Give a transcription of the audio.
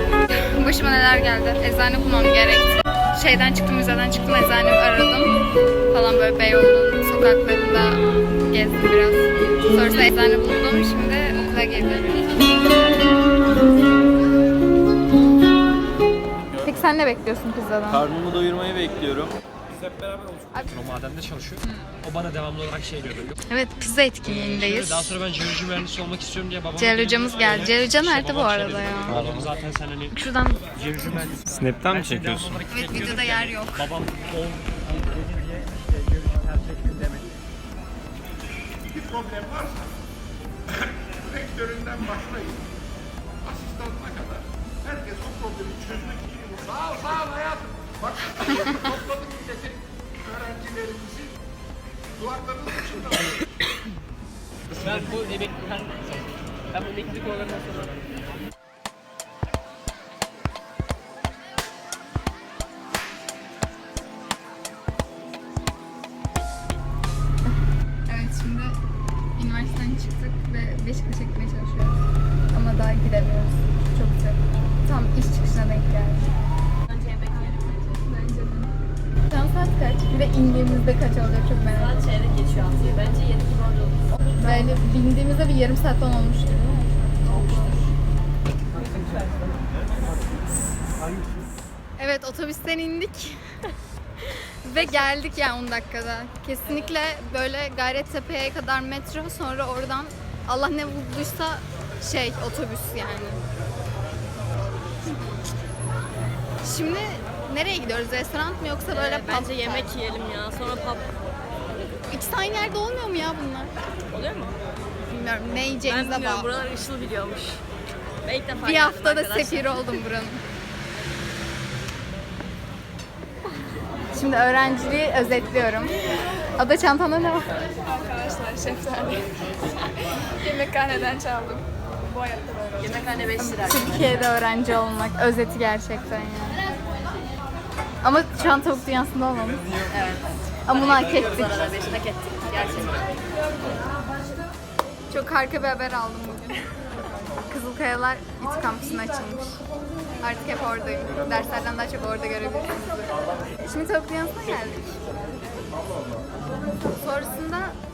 Başıma neler geldi. Eczane bulmam gerekti. Şeyden çıktım, müzeden çıktım, eczanemi aradım. Falan böyle Beyoğlu'nun sokaklarında gezdim biraz. Sonrasında eczane buldum. Şimdi okula girdim. Sen ne bekliyorsun pizzadan? Karnımı doyurmayı bekliyorum. O madende çalışıyor. O bana devamlı olarak şey diyordu. Yok, Evet pizza etkinliğindeyiz. Daha sonra ben jeoloji mühendisi olmak istiyorum diye babama... Celal hocamız geldi. Celal hoca nerede bu babam arada ya? Babam zaten sen hani Şuradan jeoloji mühendisi. Snap'ten mi çekiyorsun? evet videoda yer yok. Babam 10 dedi diye işte jeoloji tercih ettim demedi. problem varsa rektöründen başlayın asistanına kadar herkes o problemi çözmek için sağ ol sağ ol hayatım. Bak topladık milleti öğrencilerimizi duvarların dışında. Ben bu emekli... Ben, ben bu emeklilik olanından sonra... Evet şimdi üniversiteden çıktık ve Beşiktaş'a gitmeye çalışıyoruz. Ama daha gidemiyoruz. İndiğimizde kaç olacak çok merak ediyorum. Çeyrek geçiyor Asya. Bence yedi gibi orada oluruz. Böyle bindiğimizde bir yarım saat falan olmuştur değil mi? Evet otobüsten indik. Ve geldik yani 10 dakikada. Kesinlikle böyle Gayrettepe'ye kadar metro sonra oradan Allah ne bulduysa şey otobüs yani. Şimdi nereye gidiyoruz? Restoran mı yoksa böyle pub Bence tarzı? yemek yiyelim ya. Sonra pub. İkisi aynı yerde olmuyor mu ya bunlar? Oluyor mu? Bilmiyorum ne Ben yiyeceğimize bilmiyorum. bağlı. Buralar ışıl biliyormuş. Ben ilk defa Bir geldim haftada arkadaşlar. sefir oldum buranın. Şimdi öğrenciliği özetliyorum. Ada çantanda ne var? Arkadaşlar şeftali. Yemekhaneden çaldım. Bu hayatta böyle olacak. Yemekhane 5 lira. Türkiye'de öğrenci olmak özeti gerçekten yani. Ama şu an tavuk dünyasında olmamız. Evet. Ama bunu hak ettik. Bu arada 5 hak ettik. Gerçekten. Çok harika bir haber aldım bugün. Kızılkayalar İT kampüsüne açılmış. Artık hep oradayım. Derslerden daha çok orada görebilirsiniz. Şimdi tavuk dünyasına geldik. Sonrasında